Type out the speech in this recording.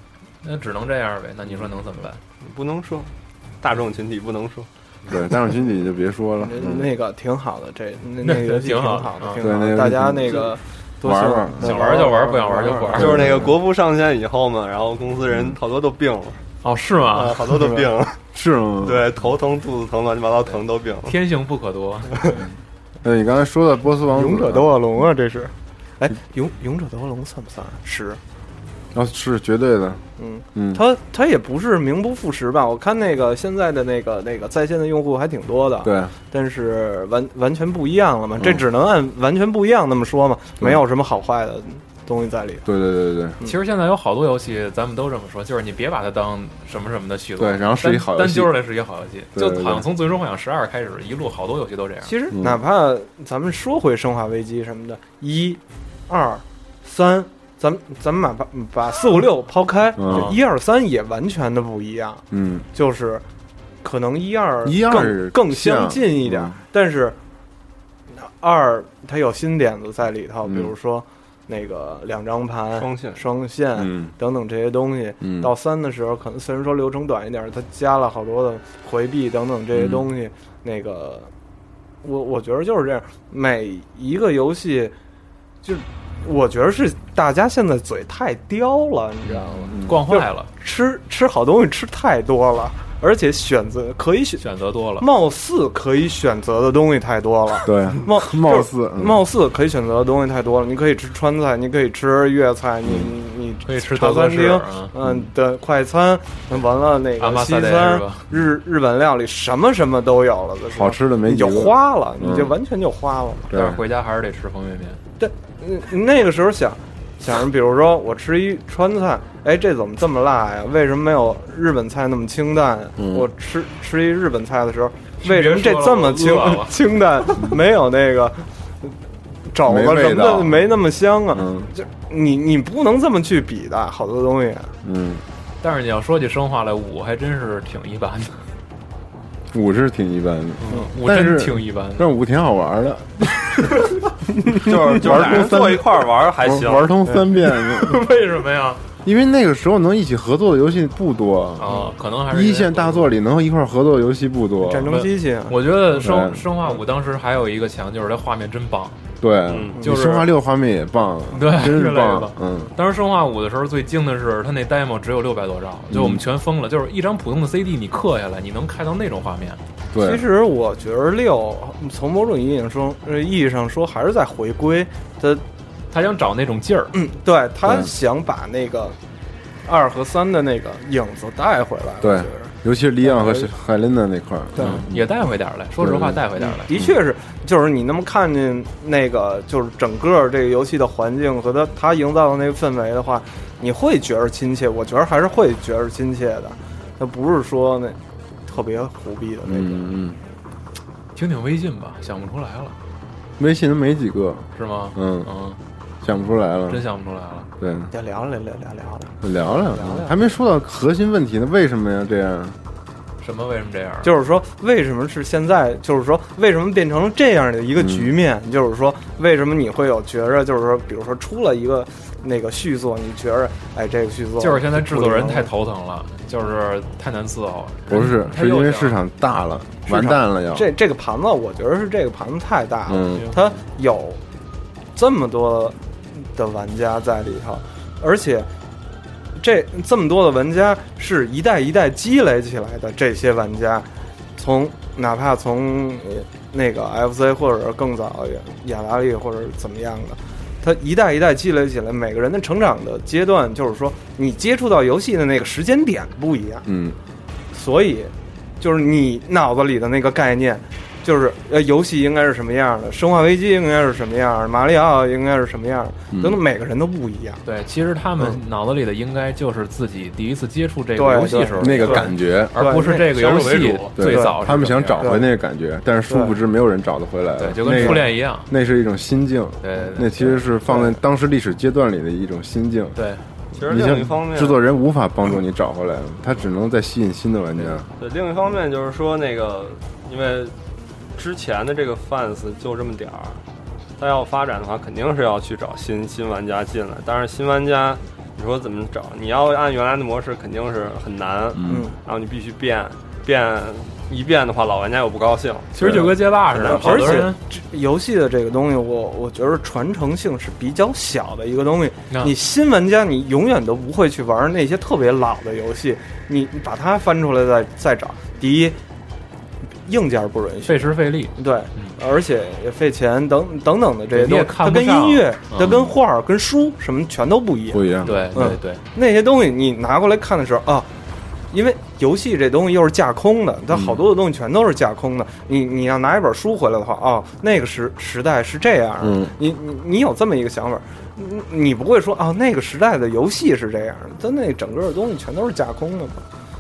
那只能这样呗。那你说能怎么办？不能说，大众群体不能说，对，大众群体就别说了，那嗯那个挺好的，这那那个游戏挺好好的的，啊挺对好那个的，大家那个多玩想玩对想玩就玩不想玩就不玩就是那个国服上线以后嘛，然后公嗯司人好多都病了，哦，是吗啊，？好多都病了，是吗？。 对，头疼、肚子疼、乱七八糟疼都病了。天性不可夺，嗯对哎你刚才说的波斯王子，勇者斗恶龙啊，这是。哎，勇勇者斗恶龙算不算十？啊是绝对的，嗯，嗯，它它也不是名不副实吧？我看那个现在的那个那个在线的用户还挺多的，，对，嗯但是完完全不一样了嘛，这只能按完全不一样那么说嘛，对没有什么好坏的东西在里头。对对对对对，其实现在有好多游戏，咱们都这么说，就是你别把它当什么什么的续作，对然后是一好游戏单单揪出来是一好游戏，对对就对好像从《最终幻想十二》开始，一路好多游戏都这样。其实嗯哪怕咱们说回《生化危机》什么的，一、二、三，咱们咱们把把把四五六抛开，嗯就一二三也完全的不一样，嗯，就是可能一二一二更更相近一点像嗯，但是二它有新点子在里头，嗯比如说那个两张盘、双线双线嗯等等这些东西。嗯到三的时候，可能虽然说流程短一点，它加了好多的回避等等这些东西。那个，我我觉得就是这样，每一个游戏就。我觉得是大家现在嘴太刁了，你知道吗？嗯逛坏了，吃吃好东西吃太多了，而且选择可以选，选择多了。貌似可以选择的东西太多了。对，貌 貌就是似嗯貌似可以选择的东西太多了，你可以吃川菜，你可以吃粤菜，你你你可以吃茶德国餐式厅啊，嗯的快餐，完了那阿个玛西萨德餐是吧、日日本料理，什么什么都有了，就是好吃的没你就几个花了，你就嗯完全就花了嘛。对但是回家还是得吃方便面。但嗯那个时候想想着，比如说我吃一川菜，哎，这怎么嗯这么辣呀？为什么没有日本菜那么清淡呀？我吃吃一日本菜的时候，为什么这这么清别说了我饿 了清淡，没有那个肘没子味什么道的没那么香啊？嗯就你你不能这么去比的，好多东西。嗯，但是你要说起生化来，五还真是挺 一般的，五是挺一般的，五但是真挺一般的。但是五挺好玩的， 就是就是俩人坐一块儿玩儿还行玩，玩通三遍， 为什么呀？ 因为那个时候能一起合作的游戏不多，啊，可能还是一线大作里能一块儿合作的游戏不多，战争机器啊，我觉得生对生化五当时还有一个强，就是它画面真棒。对，就是你生化六画面也棒，对真是越来越棒嗯，当时生化五的时候最惊的是，它那 demo 只有六百多兆，嗯就我们全疯了。就是一张普通的 CD，你刻下来，你能看到那种画面。对，其实我觉得六从某种意义上说，呃意义上说还是在回归他，他想找那种劲儿，嗯对他对想把那个二和三的那个影子带回来。我对觉得，尤其是李昂和海琳娜那块儿，对。也带回点儿来。说实话，对带回点儿来。的确是，就是你能看见那个，就是整个这个游戏的环境和它它营造的那个氛围的话，你会觉着亲切。我觉得还是会觉着亲切的，那不是说那特别胡逼的那种。嗯嗯，听听微信吧，想不出来了，微信都没几个，是吗？嗯嗯，想不出来了真，想不出来了。对，再聊聊聊聊聊聊，聊聊，还没说到核心问题呢，为什么呀？这样，什么？为什么这样？就是说为什么是现在？就是说为什么变成了这样的一个局面？嗯就是说为什么你会有觉着，就是说，比如说出了一个那个续作，你觉着，哎，这个续作就是现在制作人太不头疼了，就是太难伺候。不是，他是又因为想市场大了，市场完蛋了要，这这个盘子，我觉得是这个盘子太大了。嗯它有这么多的玩家在里头，而且这这么多的玩家是一代一代积累起来的。这些玩家从哪怕从呃那个 FC 或者更早雅达利或者怎么样的。他一代一代积累起来，每个人的成长的阶段，就是说你接触到游戏的那个时间点不一样，嗯，所以就是你脑子里的那个概念，就是呃，游戏应该是什么样的，生化危机应该是什么样的，马里奥应该是什么样的，嗯等等，每个人都不一样。对，其实他们脑子里的应该就是自己第一次接触这嗯个对游戏时候那个感觉，而不是这个游对戏对最早是他们想找什么回那个感觉，但是殊不知没有人找得回来样了，对，就跟初恋一样，那个，那是一种心境，对对对那其实是放在当时历史阶段里的一种心境，对，其实你另一方像面制作人无法帮助你找回来，他只能再吸引新的玩家。对，另一方面就是说，那个因为之前的这个 fans 就这么点儿，他要发展的话，肯定是要去找新新玩家进来。但是新玩家，你说怎么找？你要按原来的模式，肯定是很难。嗯，然后你必须变，变一变的话，老玩家又不高兴。其实就跟街霸似的，好嗯而多人且这游戏的这个东西，我我觉得传承性是比较小的一个东西。那你新玩家，你永远都不会去玩那些特别老的游戏，你你把它翻出来再再找。第一，硬件不允许，费时费力，对，而且也费钱等等等的这些嗯对你东也西，看它不跟上音乐、嗯它跟画儿、跟书什么全都不一样不。一样，对嗯对对，那些东西你拿过来看的时候啊，因为游戏这东西又是架空的，它嗯好多的东西全都是架空的。你你要拿一本书回来的话，哦，那个时时代是这样的，嗯你你你有这么一个想法，你你不会说哦，那个时代的游戏是这样的，它那整个的东西全都是架空的嘛。